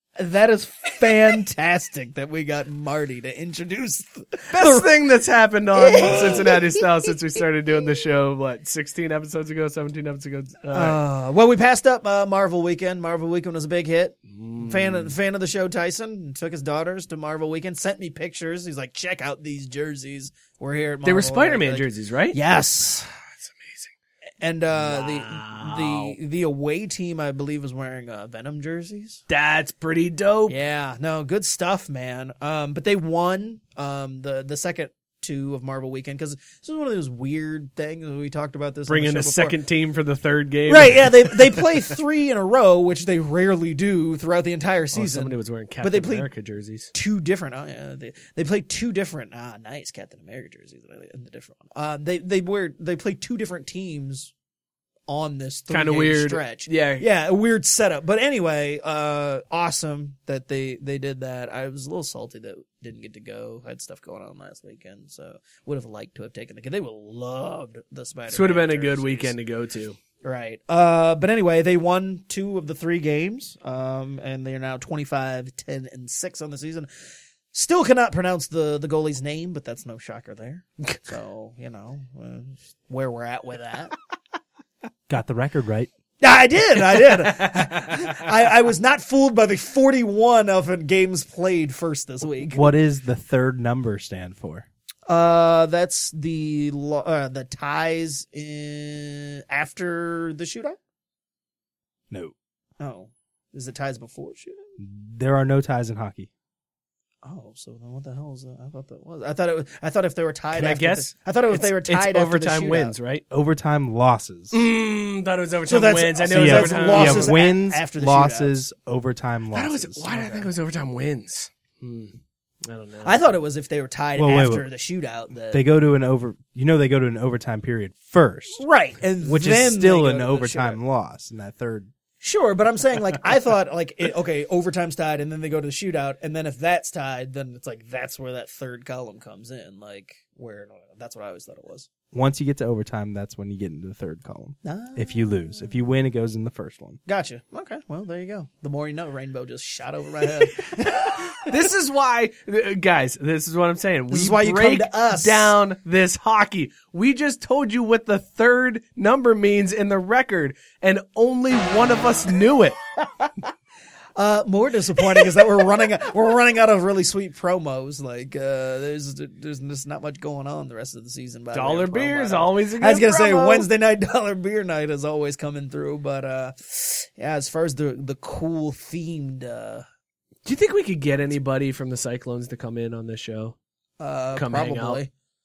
That is fantastic that we got Marty to introduce. best thing that's happened on Cincinnati Style since we started doing the show, what, 16 episodes ago, 17 episodes ago? Uh, Uh, well, we passed up uh, Marvel Weekend. Marvel Weekend was a big hit. Mm. Fan of, fan of the show, Tyson took his daughters to Marvel Weekend. Sent me pictures. He's like, check out these jerseys. We're here. At Marvel. they were And I was Spider Man like, jerseys, right? Yes, that's amazing. And uh, the the the away team, I believe, was wearing uh, Venom jerseys. That's pretty dope. Yeah, no, good stuff, man. Um, but they won um the the second two of Marvel Weekend because this is one of those weird things we talked about this. on Bring in the a show before. second team for the third game. Right, yeah, they they play three in a row, which they rarely do throughout the entire Oh, season. somebody was wearing Captain But they play- America jerseys. two different. Oh, yeah, they, they play two different. Ah, nice Captain America jerseys and the different one. Uh, they they wear they play two different teams on this three Kind of weird. stretch. Yeah. yeah, a weird setup. But anyway, uh, awesome that they they did that. I was a little salty that didn't get to go. I had stuff going on last weekend, so would have liked to have taken the kid. They would have loved the Spider. This would have been a good weekend to go to. Right. Uh, but anyway, they won two of the three games, um, and they are now 25, 10, and 6 on the season. Still cannot pronounce the, the goalie's name, but that's no shocker there. So, you know, uh, where we're at with that. Got the record right. I did. I did. I, I was not fooled by the 41 of games played first this week. What is the third number stand for? Uh, that's the lo- uh, the ties in after the shootout. No, Oh, is it ties before shootout? there are no ties in hockey. Oh, so then what the hell is that? I thought that was. I thought it was. I thought if they were tied. Can I after guess? The, I thought it was It's- they were tied. It's after overtime the shootout. wins, right? Overtime losses. Mm, thought it was overtime that's- wins. I so know it yeah, was that's overtime yeah, losses. a- wins, after the losses, overtime I thought it losses. was, why did I think it was overtime wins? Hmm. I don't know. I thought it was if they were tied Well, wait, after wait. the shootout. That, They go to an over. You know, they go to an overtime period first, right, and which then is they still go an to the overtime shootout. loss in that third. Sure, but I'm saying like I thought like it, okay, overtime's tied, and then they go to the shootout, and then if that's tied, then it's like that's where that third column comes in, like where that's what I always thought it was. Once you get to overtime, that's when you get into the third column. Ah. If you lose, if you win, it goes in the first one. Gotcha. Okay. Well, there you go. The more you know, rainbow just shot over my head. this is why, uh, guys. This is what I'm saying. This is why you come break to us. down this hockey. We just told you what the third number means in the record, and only one of us knew it. Uh, more disappointing is that we're running we're running out of really sweet promos. Like uh, there's there's just not much going on the rest of the season. By the way, Dollar promo beer is night. always. A good I was gonna say promo. Wednesday night dollar beer night is always coming through, but uh, yeah, as far as the the cool themed uh, Do you think we could get anybody from the Cyclones to come in on this show? uh Come hang out. probably